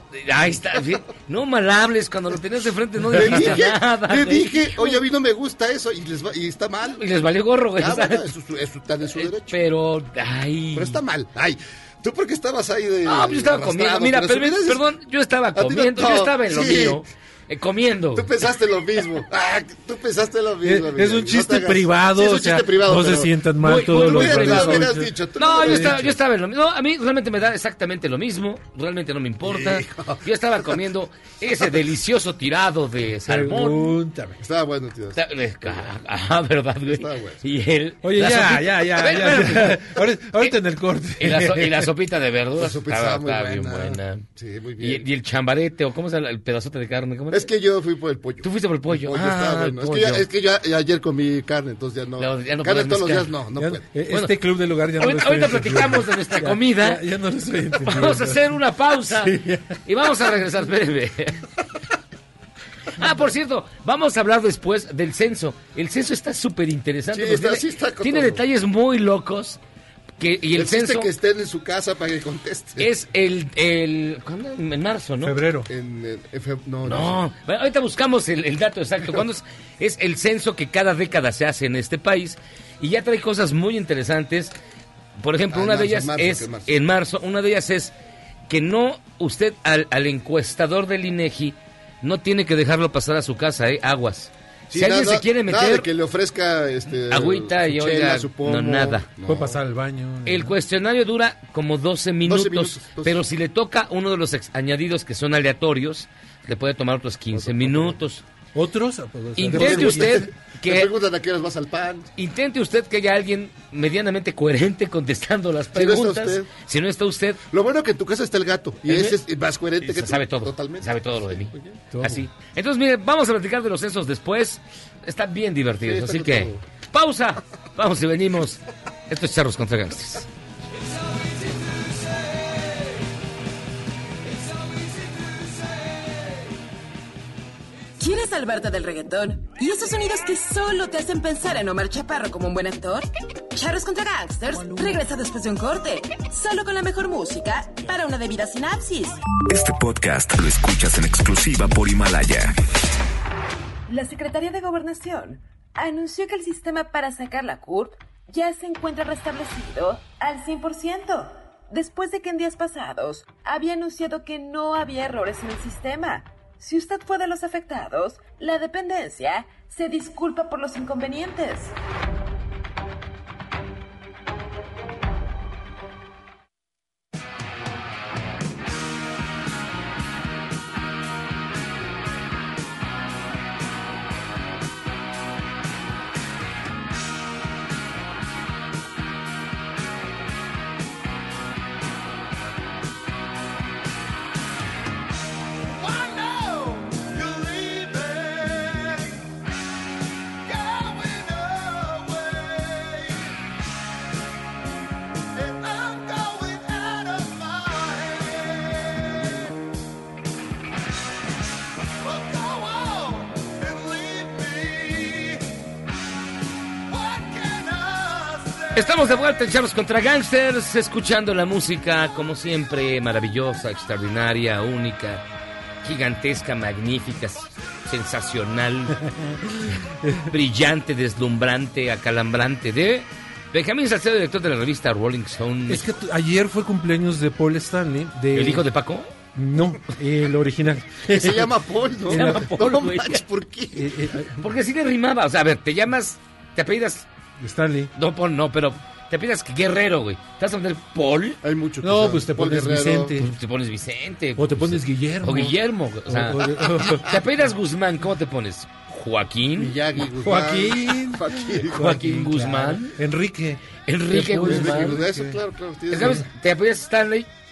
Ahí está. No mal hables cuando lo tenías de frente, no dijiste dije, nada. le dije, oye, a mí no me gusta eso y, les va- y está mal. Y les valió gorro, güey. Ah, eso, es- eso está en su eh, derecho. Pero, ay. Pero está mal. Ay, tú porque estabas ahí de. No, pues yo estaba comiendo. Mira, por pero- perdón, yo estaba comiendo. yo estaba en lo sí. mío. Eh, comiendo. Tú pensaste lo mismo. Ah, tú pensaste lo Es, mismo. es Miguel. un No chiste te hagas- privado, Sí, es un o sea, chiste privado. no se pero- sientan mal Muy- todos muy- los Hubieras- dicho, tú No, lo yo hubieras estaba, yo estaba en lo mismo. No, a mí realmente me da exactamente lo mismo. Realmente no me importa. Yo estaba comiendo ese delicioso tirado de salmón. Pregúntame. Estaba bueno, tío. Está- Ah, ah, verdad, güey. Está bueno. Y el. Oye, ya, sopita- ya, ya, ver, ya. Ahorita, ahorita en el corte. Y la, so- y la sopita de verduras. La sopita estaba, estaba muy estaba bien buena. buena. Sí, muy Y, bien. y el chambarete, o cómo se llama el pedazote de carne. ¿cómo Es que yo fui por el pollo. Tú fuiste por el pollo. pollo ah, estaba bueno. el Es que, ya, es que ya, ya ayer comí carne, entonces ya no. No, ya no carne todos los días no, no Ya- puedo. eh, Bueno, este club de lugar ya no ahorita- ahorita platicamos de nuestra comida. Ya, ya no lo estoy entendiendo. Vamos a hacer una pausa Sí, y vamos a regresar. Espérenme. Ah, por cierto, vamos a hablar después del censo. El censo está súper interesante. Sí, está- sí está tiene todo. detalles muy locos. Que, y el censo que estén en su casa para que conteste. es el, el. ¿Cuándo? En marzo, ¿no? Febrero. En, en- fe- no, No, bueno, ahorita buscamos el, el dato exacto. ¿Cuándo es? Es el censo que cada década se hace en este país y ya trae cosas muy interesantes. Por ejemplo, Ah, una de ellas en marzo, es en marzo. en marzo, una de ellas es que no usted al, al encuestador del INEGI no tiene que dejarlo pasar a su casa, ¿eh? Aguas. Sí, si alguien nada- se quiere nada de meter que le ofrezca este, agüita y oiga, no, nada. Puede pasar al baño. El cuestionario dura como 12 minutos, minutos, 12. pero si le toca uno de los ex- añadidos que son aleatorios, le puede tomar otros 15 minutos. ¿Otros? Pues, o sea, Intente usted Te que preguntan a qué horas vas al pan. intente usted que haya alguien medianamente coherente contestando las Si no está preguntas. usted. Si no está usted, Lo bueno que en tu casa está el gato. Y ese es más coherente que tú. sabe todo. Totalmente. Sabe todo lo de mí. Así. Entonces, mire, vamos a platicar de los censos después. Está bien divertido. Sí, está así que, todo. pausa. Vamos y venimos. Esto es Charros contra Gangsters. ¿Quieres salvarte del reggaetón? ¿Y esos sonidos que solo te hacen pensar en Omar Chaparro como un buen actor? Charros contra Gangsters regresa después de un corte, solo con la mejor música para una debida sinapsis. Este podcast lo escuchas en exclusiva por Himalaya. La Secretaría de Gobernación anunció que el sistema para sacar la CURP ya se encuentra restablecido al 100%, después de que en días pasados había anunciado que no había errores en el sistema. Si usted fue de los afectados, la dependencia se disculpa por los inconvenientes. Estamos de vuelta en Charlos contra Gangsters, escuchando la música, como siempre, maravillosa, extraordinaria, única, gigantesca, magnífica, sensacional, brillante, deslumbrante, acalambrante de Benjamín Salcedo, director de la revista Rolling Stone. Es que ayer fue cumpleaños de Paul Stanley. De... ¿El hijo de Paco? No, el original. Se llama Paul, ¿no? Se llama Paul, no manches, ¿por qué? Eh, eh, Porque así le rimaba. O sea, a ver, te llamas, te apellidas, Stanley. no Paul, no, pero te apellidas Guerrero, güey. ¿Te vas a poner Paul? Hay mucho que No, sabe. pues te Paul pones Guerrero. Vicente. Pues te pones Vicente. O te pues, pones Guillermo. O Guillermo. O sea, O- o- te apellidas Guzmán, ¿cómo te pones? Joaquín. Miyagi, Guzmán. Joaquín. Joaquín. Joaquín Guzmán. claro. Enrique. Enrique Guzmán. Enrique, Eso, claro, claro. tienes ¿Sabes? Te apellidas Stanley.